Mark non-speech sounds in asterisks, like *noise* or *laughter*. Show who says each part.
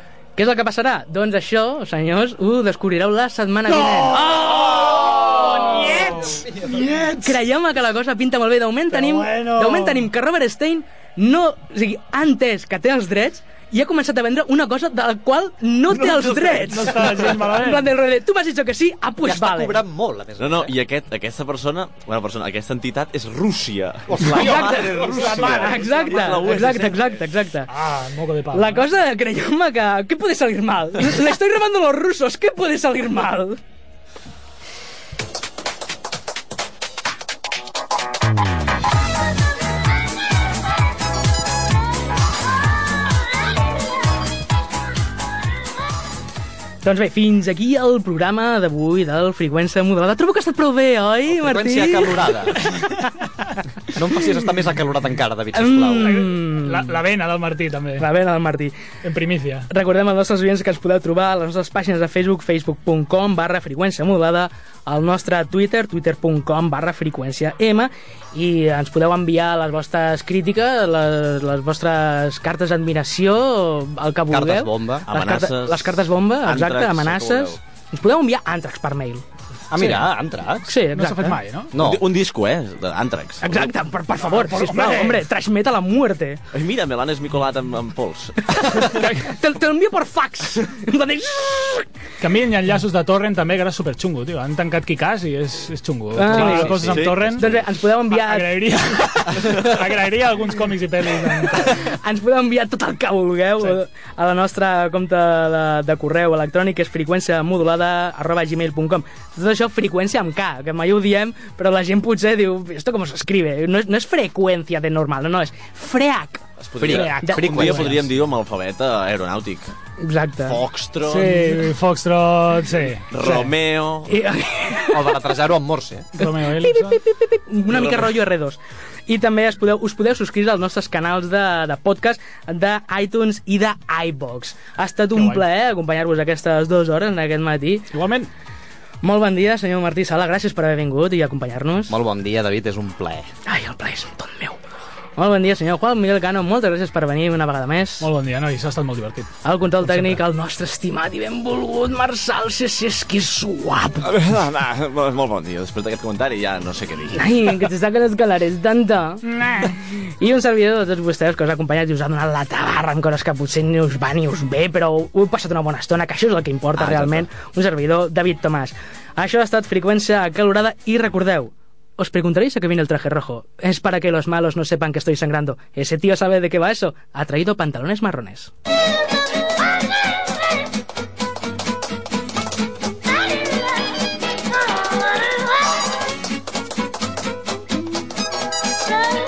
Speaker 1: Què és el que passarà? Doncs això, senyors, ho descobrireu la setmana no! vinent. Oh! Niets! Niets! Creiem que la cosa pinta molt bé. De moment tenim, bueno. de moment tenim que Robert Stein no, o sigui, ha entès que té els drets i ha començat a vendre una cosa de la qual no, té els drets.
Speaker 2: No està gens malament.
Speaker 1: En plan del rotllet, tu m'has dit que sí, ah, pues
Speaker 3: ja està
Speaker 1: vale.
Speaker 3: cobrant molt, a més. eh?
Speaker 4: No, no, i aquest, aquesta persona, bueno, persona, aquesta entitat és Rússia.
Speaker 1: Exacte, exacte, exacte, exacte, exacte.
Speaker 2: Ah, moco de palo.
Speaker 1: La cosa, creiem que... Què puede salir mal? Le estoy robando a los rusos, què puede salir mal? Doncs bé, fins aquí el programa d'avui del Freqüència Modulada. Trobo que ha estat prou bé, oi, Martí?
Speaker 3: Freqüència acalorada. no em facis estar més acalorat encara, David, sisplau.
Speaker 1: Mm,
Speaker 2: La, la vena del Martí, també.
Speaker 1: la vena del Martí.
Speaker 2: En primícia.
Speaker 1: Recordem als nostres oients que ens podeu trobar a les nostres pàgines de Facebook, facebook.com barra freqüència modulada, al nostre Twitter, twitter.com barra freqüència M, i ens podeu enviar les vostres crítiques, les, les vostres cartes d'admiració, el que vulgueu.
Speaker 3: bomba,
Speaker 1: les
Speaker 4: amenaces,
Speaker 1: cartes- Les cartes bomba, exacte,
Speaker 4: àntrax, el que
Speaker 1: amenaces. Ens podeu enviar àntrax per mail.
Speaker 3: Ah, mira, sí. àntracs.
Speaker 1: Sí, exacte.
Speaker 2: No s'ha fet mai, no?
Speaker 3: No,
Speaker 4: Un, di- un disco, eh, d'Antrax.
Speaker 1: Exacte, per, Ah, per favor,
Speaker 2: Por-
Speaker 1: sisplau,
Speaker 2: hombre.
Speaker 1: hombre, trash metal a muerte.
Speaker 4: Ai, mira, Melanes Micolat amb, amb pols.
Speaker 1: Te, te l'envio per *laughs* fax. Em va dir,
Speaker 2: Canvien enllaços de Torrent també, que era superxungo, tio. Han tancat Kikàs i és, és xungo.
Speaker 1: Ah,
Speaker 2: Trobar
Speaker 1: sí,
Speaker 2: coses
Speaker 4: sí,
Speaker 2: amb
Speaker 4: sí.
Speaker 2: Torrent...
Speaker 1: Doncs bé, ens podeu enviar...
Speaker 2: Agrairia, agrairia alguns còmics i pel·lis. En...
Speaker 1: ens podeu enviar tot el que vulgueu sí. a la nostra compte de, de correu electrònic, que és freqüenciamodulada arroba gmail.com. Tot això freqüència amb K, que mai ho diem, però la gent potser diu, esto com s'escribe? No, és- no és freqüència de normal, no, no, és freac.
Speaker 4: Es podria,
Speaker 1: Fric.
Speaker 4: un dia podríem dir-ho amb alfabet eh, aeronàutic.
Speaker 1: Exacte.
Speaker 4: Foxtron,
Speaker 2: Sí, Foxtrot, sí.
Speaker 4: Romeo... *laughs*
Speaker 1: I, *laughs*
Speaker 3: o de letrejar-ho amb morse.
Speaker 2: Romeo Elipson.
Speaker 1: una mica rotllo R2. I també es podeu, us podeu subscriure als nostres canals de, de podcast de iTunes i de iVox. Ha estat un
Speaker 2: guai.
Speaker 1: plaer acompanyar-vos aquestes dues hores en aquest matí.
Speaker 2: Igualment,
Speaker 1: Molt bon dia, senyor Martí Sala. Gràcies per haver vingut i acompanyar-nos.
Speaker 3: Molt bon dia, David, és un plaer.
Speaker 1: Ai, el plaer és tot meu. Molt bon dia, senyor Juan Miguel Cano. Moltes gràcies per venir una vegada més.
Speaker 2: Molt bon dia, nois, ha estat molt divertit.
Speaker 1: El control tècnic, el nostre estimat i benvolgut Marçal Cessés, que és guap.
Speaker 4: A veure, va, va, molt bon dia. Després d'aquest comentari ja no sé què dir.
Speaker 1: Ai, que te saquen els galares tanta. I un servidor de tots vostès que us ha acompanyat i us ha donat la tabarra amb coses que potser ni us va ni us bé, però ho he passat una bona estona, que això és el que importa
Speaker 4: Ah,
Speaker 1: ah,
Speaker 4: exacte.
Speaker 1: realment. Un servidor, David Tomàs. Això ha estat Freqüència Acalorada i recordeu, Os preguntaréis a qué viene el traje rojo. Es para que los malos no sepan que estoy sangrando. Ese tío sabe de qué va eso. Ha traído pantalones marrones.